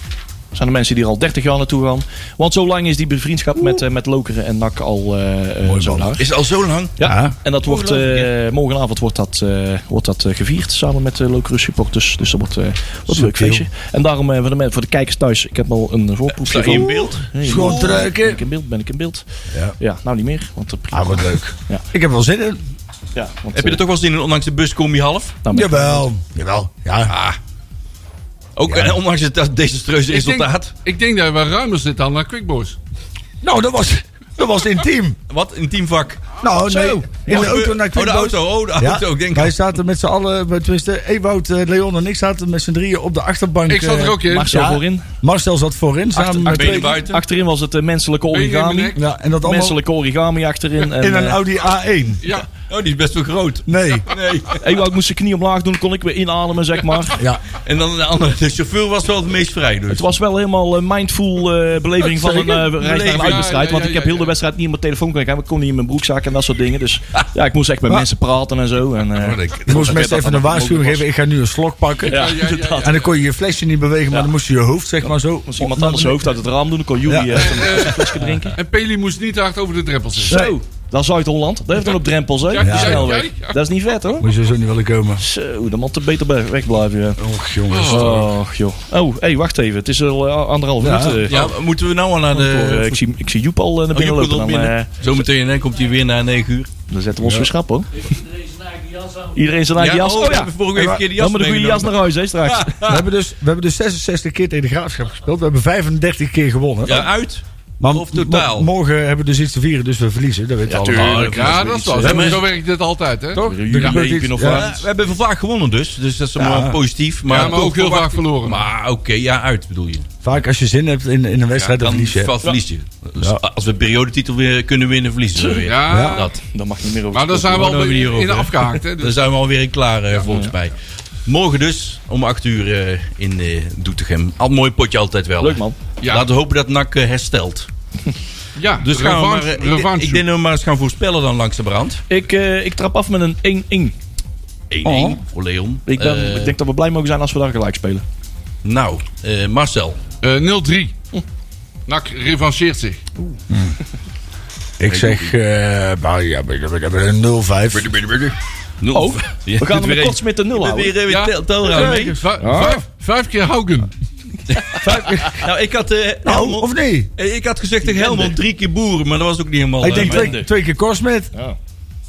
Er zijn er mensen die er al 30 jaar naartoe gaan. Want zo lang is die bevriendschap met, eh, met Lokeren en NAC al eh, eh, zo lang. Is het al zo lang? Ja, en dat wordt, Ongelooflijk, eh, morgenavond wordt dat, eh, wordt dat eh, gevierd samen met de Lokeren supporters. Dus dat wordt, eh, wordt een leuk Subtiel. feestje. En daarom eh, voor, de, men- voor de kijkers thuis, ik heb al een voorproefje Sta je in beeld? Hey, Schoon man. trekken. Ben ik in beeld? Ben ik in beeld? Ja. nou niet meer. Want, eh, Ah, wat leuk. Ja. Ik heb wel zin in. ja, Heb want, je dat eh, toch wel eens in, ondanks de bus kom je half? Ah. nou, ben ik- Jawel. Jawel. Ja. Ook Ja. en ondanks het dat desastreuze Ik denk- resultaat. Ik denk dat we ruimer zitten dan naar Quickboys. Nou, dat was, dat was intiem. Wat? Een teamvak? Nou, Zo. nee. In Wat de auto gebe- naar Oh, de Quickboys. auto. Oh, de Ja, auto. Ik denk wij zaten met z'n allen, eh, tenminste, Ewout, eh, Leon en ik zaten met z'n drieën op de achterbank. Ik zat er eh, ook in. Marcel Ja. voorin. Marcel zat voorin, samen Achter- met achter- benen twee- buiten. Achterin was het eh, menselijke origami. nek. Ja, en dat allemaal Menselijke origami achterin. En, in een eh, Audi A1. Ja, Oh, die is best wel groot. Nee. Nee. Ewout moest zijn knie omlaag doen, kon ik weer inademen, zeg maar. Ja, En dan de andere. De chauffeur was wel het meest vrij. Dus. Het was wel helemaal een mindful eh, beleving van een eh, reis naar Beleving. een uitwedstrijd. Ja, Want ja, ik heb ja, heel de ja. wedstrijd niet in mijn telefoon kunnen kijken. Ik kon niet in mijn broekzak en dat soort dingen. Dus ja, ik moest echt Ah. met mensen praten en zo. En, eh, Oh, dat- ik moest dat mensen dat even dan een ook waarschuwing was. geven. Ik ga nu een slok pakken. ja, ja, ja, inderdaad. ja. En dan kon je je flesje niet bewegen, maar dan moest je je hoofd zeg maar zo... Moest iemand anders zijn hoofd uit het raam doen, dan kon Ja. jullie eh, een flesje drinken. En Peli moest niet te hard over de drempel zitten. Zo, dat is Zuid-Holland. Dat heeft dan op drempels, hè? Ja, die ja, snelweg. ja, ja. Dat is niet vet, hoor. Moet je zo niet willen komen. Zo, dan moet er beter bij- weg blijven, ja. Och jongens. Och, joh. Oh, hé, wacht even. Het is al eh, anderhalf Ja. uur. eh. Ja, maar moeten we nou al naar Ik hoor, eh, de... ik, zie, ik zie Joep al eh, Oh, naar binnen Joep komt lopen. al Dan, binnen. eh, Zometeen hè, komt hij weer na 9 uur. dan zetten we ons weer schrap, hoor. Iedereen zijn Ja, eigen jas aan. oh, we Iedereen zijn eigen jas. hebben vorige week verkeerde jas Dan moet de goede jas meegenomen. naar huis, hè, straks. We hebben, dus, we hebben dus 66 keer tegen de Graafschap gespeeld. We hebben 35 keer gewonnen. Ja, uit. maar of totaal? mo- morgen hebben we dus iets te vieren, dus we verliezen. Dat weten we allemaal. tuurlijk. Ja, dat is wel. Ja, maar- Zo werkt dit altijd, hè? Toch? Een Er gebeurt jubileum iets. of Ja. wat. Ja, we hebben veel vaak gewonnen dus. Dus dat is allemaal Ja. positief. Maar, Ja, maar ook toch heel vaak verwacht- verloren. Maar oké, ja, uit bedoel je. Vaak als je zin hebt in, in een wedstrijd, dan dan verlies je. valt- verlies je. Dus Ja. als we periodetitel weer kunnen winnen, verliezen we weer. Ja. Dat. Dat mag niet meer over. Maar daar zijn we Daar al hebben we hier in, ook, in hè? afgehaakt, hè? Daar Dus zijn we alweer in klaar eh, volgens mij. Morgen dus om 8 uur eh, in eh, Doetinchem. Al een mooi potje altijd wel. Leuk, man. Ja. Laten we hopen dat NAC eh, herstelt. ja, Dus gaan we maar, eh, revanche. ik denk- revanche. ik denk dat we maar eens gaan voorspellen dan langs de brand. 1-1 Ik, eh, ik trap af met een 1-1. voor Leon. Ik, ben, Oh. Eh, ik denk dat we blij mogen zijn als we daar gelijk spelen. Nou, eh, Oh. Marcel. Eh, 0-3. NAC revancheert zich. Ik zeg, eh nou ja, we hebben een 0-5. Nul. Oh, Je we doet gaan hem weer een een- kots met een nul Je doet houden. weer eh, weer Ja. tel- telraam mee. Vijf, vijf, vijf keer Haugen. Nou, ik had, eh, Nou, Helmond, of niet? eh, ik had gezegd tegen Helmond drie keer boeren, maar dat was ook niet helemaal... Ik eh, denk mijn- twee, twee keer Korsmet.